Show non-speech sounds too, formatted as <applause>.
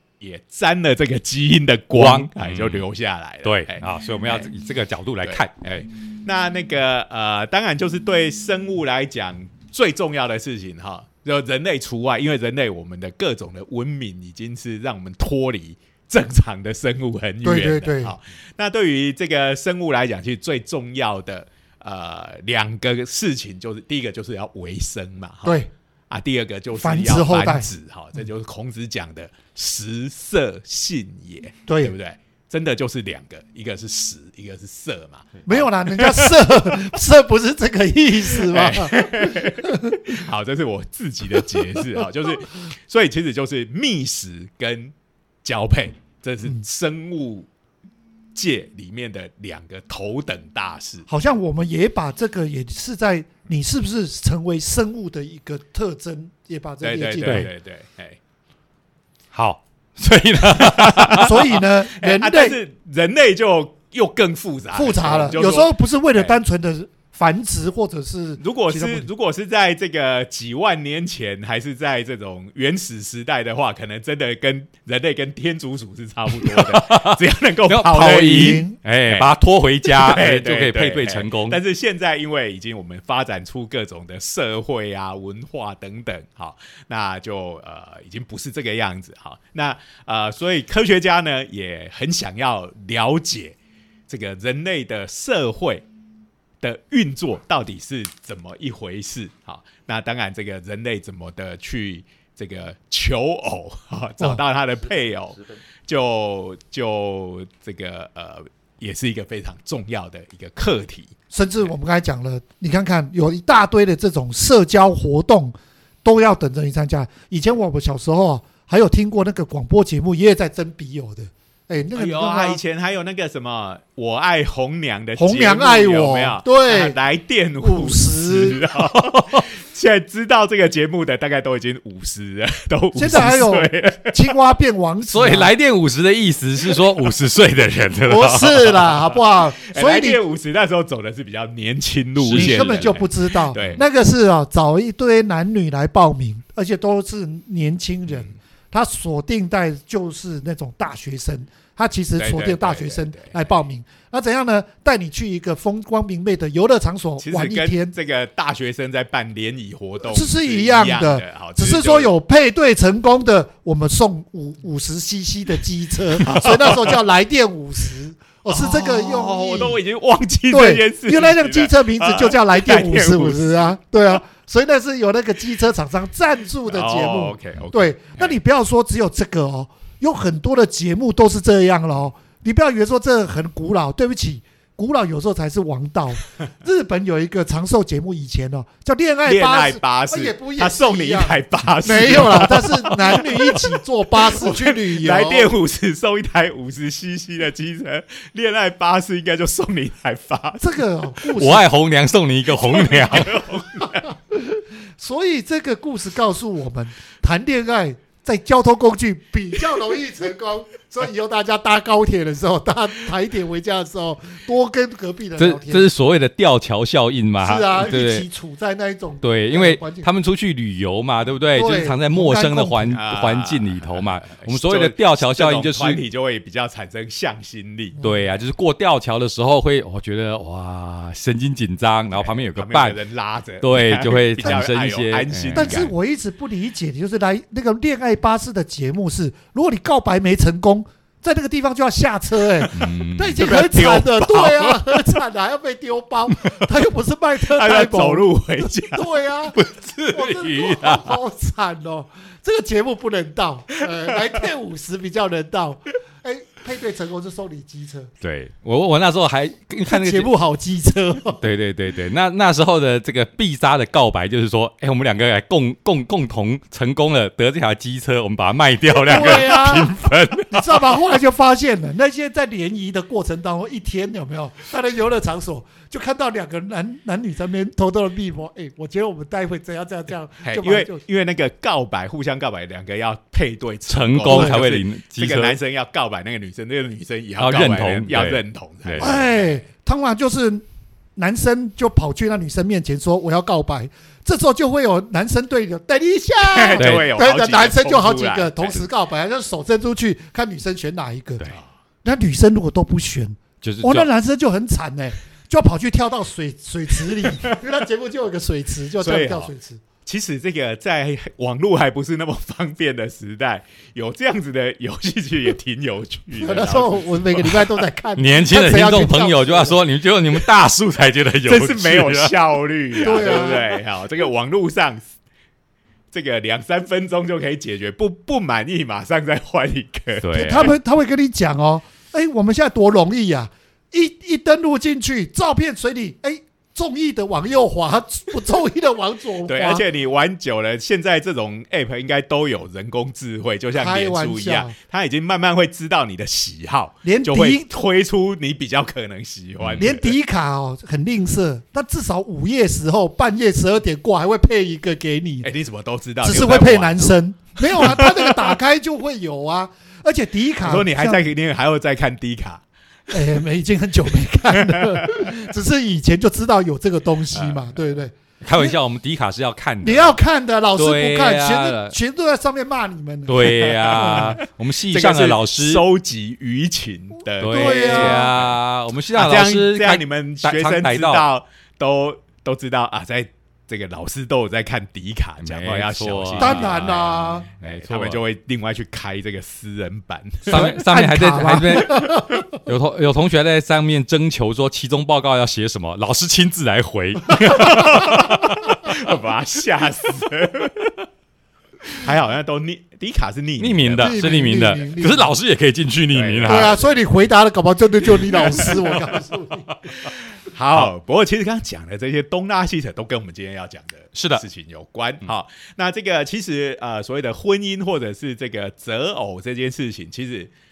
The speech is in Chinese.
也沾了这个基因的光，光哎，嗯就留下来了。对哎啊，所以我们要哎以这个角度来看，哎，那那个呃，当然就是对生物来讲最重要的事情哈，就人类除外，因为人类我们的各种的文明已经是让我们脱离。正常的生物很远了对对对好，那对于这个生物来讲，其实最重要的呃两个事情就是，第一个就是要维生嘛，哈对，啊，第二个就是繁殖要后代嗯繁殖哈，这就是孔子讲的食色性也，对不对？真的就是两个，一个是食，一个是色嘛。没有啦，人家 <laughs> 射射不是这个意思嘛？哎好，这是我自己的解释啊，就是，所以其实就是觅食跟交配，这是嗯生物界里面的两个头等大事。好像我们也把这个也是在你是不是成为生物的一个特征，也把这对列对进对来。对对，哎，好，所以呢，啊所以呢， <laughs> 哎人啊但类是人类就又更复杂，哦复杂了，就是有时说候不是为了哎单纯的繁殖或者是如果其他目是的如果是在这个几万年前，还是在这种原始时代的话，可能真的跟人类跟天竺鼠是差不多 <laughs> 的，只要能够要跑得跑赢赢。哎，哎把它拖回家，哎，对，就可以配对哎成功。但是现在，因为已经我们发展出各种的社会啊、文化等等，好，那就呃，已经不是这个样子哈。那呃，所以科学家呢也很想要了解这个人类的社会的运作到底是怎么一回事。好，那当然，这个人类怎么的去这个求偶啊，找到他的配偶，就就这个呃，也是一个非常重要的一个课题。甚至我们刚才讲了，你看看有一大堆的这种社交活动都要等着你参加。以前我们小时候啊，还有听过那个广播节目，也有在争笔友的。哎，那个有那啊，个以前还有那个什么“我爱红娘”的节目红娘爱我有没有？对啊来电五五十十。 <laughs> 现在知道这个节目的大概都已经五十 <laughs> 了，都50现在还有岁哎了青蛙变王子啊，所以来电五十的意思是说五十岁的人，对吧 <laughs> 不是啦，好不好？哎所来以你电五十那时候走的是比较年轻路线是的，哎你根本就不知道，对那个是啊，找一堆男女来报名，而且都是年轻人，嗯他锁定在就是那种大学生，他其实锁定大学生来报名。那怎样呢？带你去一个风光明媚的游乐场所其实玩一天跟，这个大学生在办联谊活动这是一一样的的，好只是就说有配对成功的，我们送五五十 CC 的机 <laughs> 车，所以那时候叫来电五十。哦，是这个用意。哦，我都已经忘记这件对事，情了。原来那个机车名字就叫 <laughs> 来电啊五十五十啊，对啊，所以那是有那个机车厂商赞助的节目。 OK 哦 OK，对，那你不要说只有这个哦，有很多的节目都是这样喽。你不要以为说这很古老，对不起，古老有时候才是王 <laughs> 道。日本有一个长寿节目，以前哦叫《恋爱恋巴爱士》，巴啊士，也不也他送你是一一样台巴士，没有啦，但是男女一起坐巴士去旅 <laughs> 游。来电五十送一台五十 CC 的机车，恋爱巴士应该就送你一台巴士。这个哦故事我爱红娘，送你一个红娘。所以这个故事告诉我们，谈恋爱在交通工具比较容易成功。所以以后大家搭高铁的时候，搭台铁回家的时候，多跟隔壁的人这聊天。这是所谓的吊桥效应嘛？是啊，对不一对起处在那一种对，因为他们出去旅游嘛，对不对？对就是藏在陌生的环同甘共苦环境里头嘛啊。我们所谓的吊桥效应就这种团是。体就会比较产生向心力。对啊，就是过吊桥的时候会，我觉得哇，神经紧张，然后旁边有个旁边伴有，人拉着， <laughs> 对就会比较产生一些哎有安心感。但是我一直不理解，就是来那个恋爱巴士的节目是，如果你告白没成功，在那个地方就要下车、哎、嗯那已经很惨了，对啊，很惨了，还要被丢包，他又不是 <laughs> 卖车他要代步，走路回家，对啊，至我真于的啊好惨哦！这个节目不能到，呃，来电五十比较能到。哎，配对成功就送你机车，对我我那时候还看那个节，目好机车、哦。对对对对，那那时候的这个必杀的告白就是说，哎，我们两个来共共共同成功了，得这台机车，我们把它卖掉，两个对啊，你知道吗？后来就发现了，那些在联谊的过程当中，一天有没有在那游乐场所就看到两个男男女在那边偷偷的密谋？哎，我觉得我们待会怎样怎样怎样嘿， <laughs> 就因为把就因为那个告白，互相告白，两个要配对成功功才会就是领机这车个。男生要告白那个女生，那个女生也告要白认同要对认同才对行。哎，通常就是男生就跑去那女生面前说我要告白，这时候就会有男生对着等一下，对 <laughs> 就会有好对几个的，男生就好几冲出来个同时告白，就手伸出去看女生选哪一个对。那女生如果都不选，就是哦，那就，男生就很惨呢，就要跑去跳到水水池里， <laughs> 因为他节目就有一个水池，就要所以跳哦跳水池。其实这个在网络还不是那么方便的时代，有这样子的游戏其实也挺有趣的。 <laughs> 那时候我每个礼拜都在看 <laughs> 年轻的看谁听要众去跳朋友就要说，你们只有你们大叔才觉得有真趣啊，是没有效率、啊， <laughs> 对啊对不对？好，这个网络上，这个两三分钟就可以解决，不不满意马上再换一个。<laughs> 对啊，他们他会跟你讲哦，哎，我们现在多容易呀、一一登录进去，照片随你，哎，中意的往右滑， <laughs> 不中意的往左滑。对，而且你玩久了，现在这种 app 应该都有人工智慧，就像开脸玩书一样笑，它已经慢慢会知道你的喜好，连就会迪推出你比较可能喜欢的。连迪卡哦很吝啬，但至少午夜时候半夜十二点过还会配一个给你，哎，你怎么都知道？只你是有会在配玩男生。没有啊，他那个打开就会有啊。而且迪你卡，说你还像在，你还要再看低卡，哎，没已经很久没看了， <laughs> 只是以前就知道有这个东西啊嘛，对不对？开玩笑，我们迪卡是要看的，你要看的，老师不看，对啊学生学生都在上面骂你们。对 <laughs> 呀，我们系这上个的是老师，收集舆情的，对啊对呀，我们系啊上这的老样师这样看你们常学常生逮知到道都都知道啊，在这个老师都有在看迪卡，讲话要小没错心啊。当然啦、哎没错啊他们就会另外去开这个私人版， <laughs> 上面上面还在按卡吗还在 <laughs> 有同有同学在上面征求说期中报告要写什么，老师亲自来回。把他吓死。 <laughs> 还好，那都匿迪卡是匿匿名的，是匿匿名名的匿，名可是老师也可以进去匿名对对啊。啊，所以你回答的搞不好真的就你老师，我告诉 <laughs> 你。好，不过其实刚刚讲的这些东拉西扯都跟我们今天要讲的是的嗯事情有关。好，那这个其实呃所谓的婚姻或者是这个择偶这件事情，其实